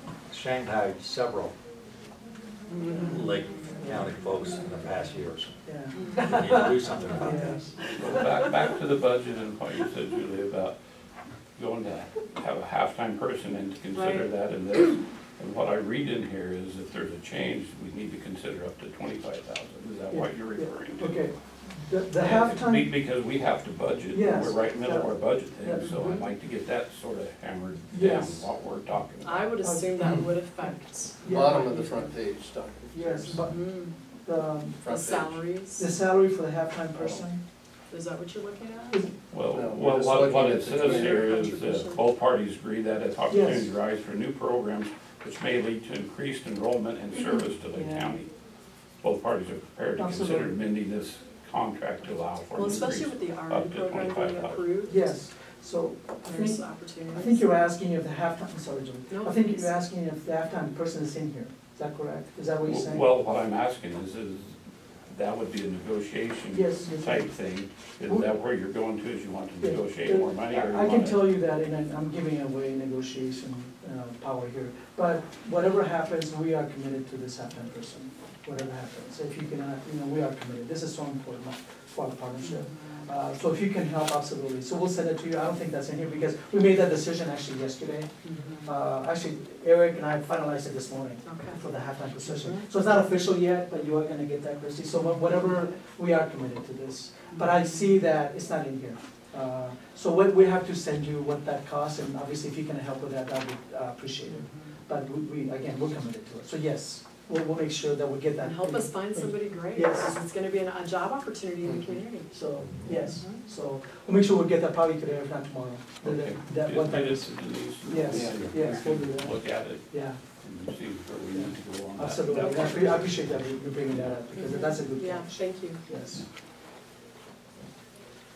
Shanghai, several Lake County folks in the past years. Yeah. We need to do something about that. Yes. Back, back to the budget and what you said, Julie, about going to have a halftime person and to consider Right. that in this. And what I read in here is if there's a change, we need to consider up to twenty-five thousand. Is that what you're referring to? Okay, the, the Be- halftime, Because we have to budget, Yes. we're right in the middle of our budget Yeah. thing, so I'd like to get that sort of hammered down, Yes. what we're talking about. I would assume that would affect Bottom of the front page, Dr. yes, but mm, the, the the Front page. salaries. salary for the halftime person, Is that what you're looking at? Well, No, we're well, just what, what it looking at the says here is contribution. that both parties agree that if opportunities arise for new programs, which may lead to increased enrollment and Mm-hmm. service to the Yeah. county, both parties are prepared to consider Absolutely. amending this contract to allow for Well, an especially increase. with the up RN to program being 25,000. Oh. approved. yes, so I think There's opportunities. I think you're asking if the halftime, sorry, Julie, No, I think please. you're asking if the halftime person is in here, is that correct? Is that what you're saying? Well, what I'm asking is, is that would be a negotiation Yes, yes. type thing. Is Well- that where you're going to, is you want to Yeah. negotiate more money or you I I can want to? tell you that, and I'm- I'm giving away negotiation uh, power here, but whatever happens, we are committed to this halftime person, whatever happens. If you cannot, you know, we are committed, this is so important for our partnership. Mm-hmm. Uh, So if you can help, absolutely, so we'll send it to you, I don't think that's in here, because we made that decision actually yesterday. Mhm. Uh, Actually, Eric and I finalized it this morning. Okay. for the halftime position. So it's not official yet, but you are gonna get that, Christie. So wha- whatever, we are committed to this. But I see that it's not in here. Uh, So what, we have to send you what that costs, and obviously if you can help with that, that would uh, appreciate it. Mm-hmm. But we, we, again, we're committed to it. So yes, we'll, we'll make sure that we get that. And help us find somebody great, Yes. because it's gonna be an- a job opportunity in the community. So, Mm-hmm. yes, so we'll make sure we get that probably today, if not tomorrow. That- Okay. that- That, what, Just get it to Denise and Yes, we'll yes, we'll do that. Look at it yeah, and see where we need to go on that. absolutely. that I part. appre- I appreciate that, you bringing that up, because that's a good Yeah, catch. thank you. Yes.